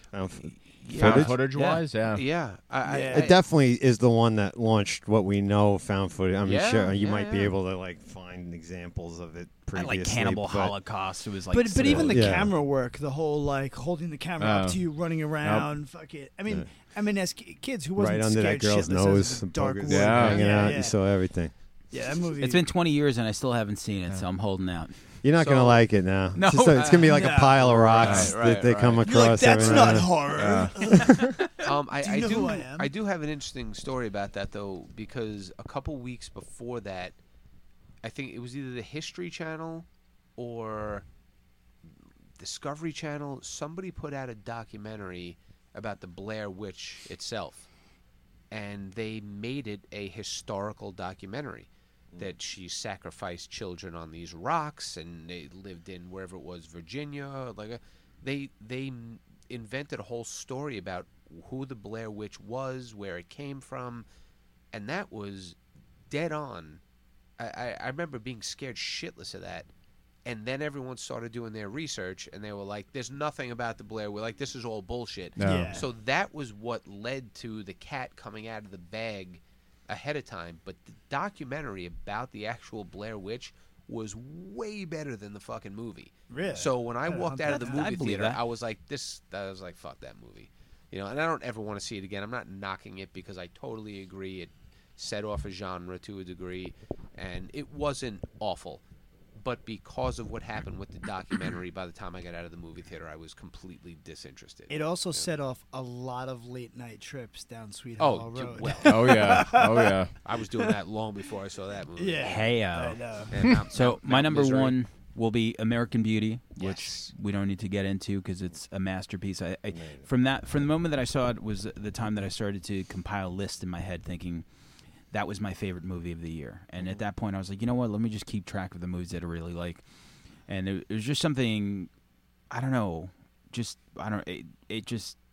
Um, f- Found footage? footage wise, yeah. yeah, I, Uh, Yeah. I, It definitely is the one that launched what we know found footage. I mean, Yeah, sure, you yeah, might be yeah. able to like find examples of it I previously. like Cannibal but- Holocaust. It was like, but but even the similar. Yeah. camera work, the whole like holding the camera up Oh. to you, running around, fuck it. I mean, I mean, as ki- kids who wasn't Right under that scared girl's shitless as nose, the and dark buggers wood. Yeah. hanging yeah, out. yeah. You saw everything. Yeah, that movie. it's been 20 years and I still haven't seen it, so I'm holding out. You're not gonna So- like it now. No. it's, just a- it's gonna be like Yeah. a pile of rocks Right, right, that they come right. You're like, across. that's every not now horror. Um, I, Do you I know do. who I am? do have an interesting story about that though, because a couple weeks before that, I think it was either the History Channel or Discovery Channel. Somebody put out a documentary about the Blair Witch itself, and they made it a historical documentary that she sacrificed children on these rocks, and they lived in wherever it was, Virginia. Like uh, they they m- invented a whole story about who the Blair Witch was, where it came from, and that was dead on. I, I, I remember being scared shitless of that. And then everyone started doing their research, and they were like, "There's nothing about the Blair. We're like, this is all bullshit." No. Yeah. So that was what led to the cat coming out of the bag ahead of time. But the documentary about the actual Blair Witch was way better than the fucking movie. Really? So when I Yeah, walked out of the I- I movie believe theater, that. I was like, "This." I was like, "Fuck that movie," you know. And I don't ever want to see it again. I'm not knocking it because I totally agree. It set off a genre to a degree, and it wasn't awful. But because of what happened with the documentary, by the time I got out of the movie theater, I was completely disinterested. It also set off a lot of late night trips down Sweet Oh, Hollow dude, Road. well, Oh yeah. Oh yeah. I was doing that long before I saw that movie. yeah. Hey, uh, I know. And Mount- So Mount- my Mount number Misery. one will be American Beauty, Yes. which we don't need to get into because it's a masterpiece. I, I from that from the moment that I saw it was the time that I started to compile lists in my head, thinking that was my favorite movie of the year. And at that point, I was like, you know what? Let me just keep track of the movies that I really like. And it, it was just something I don't know. Just I don't. It, it just.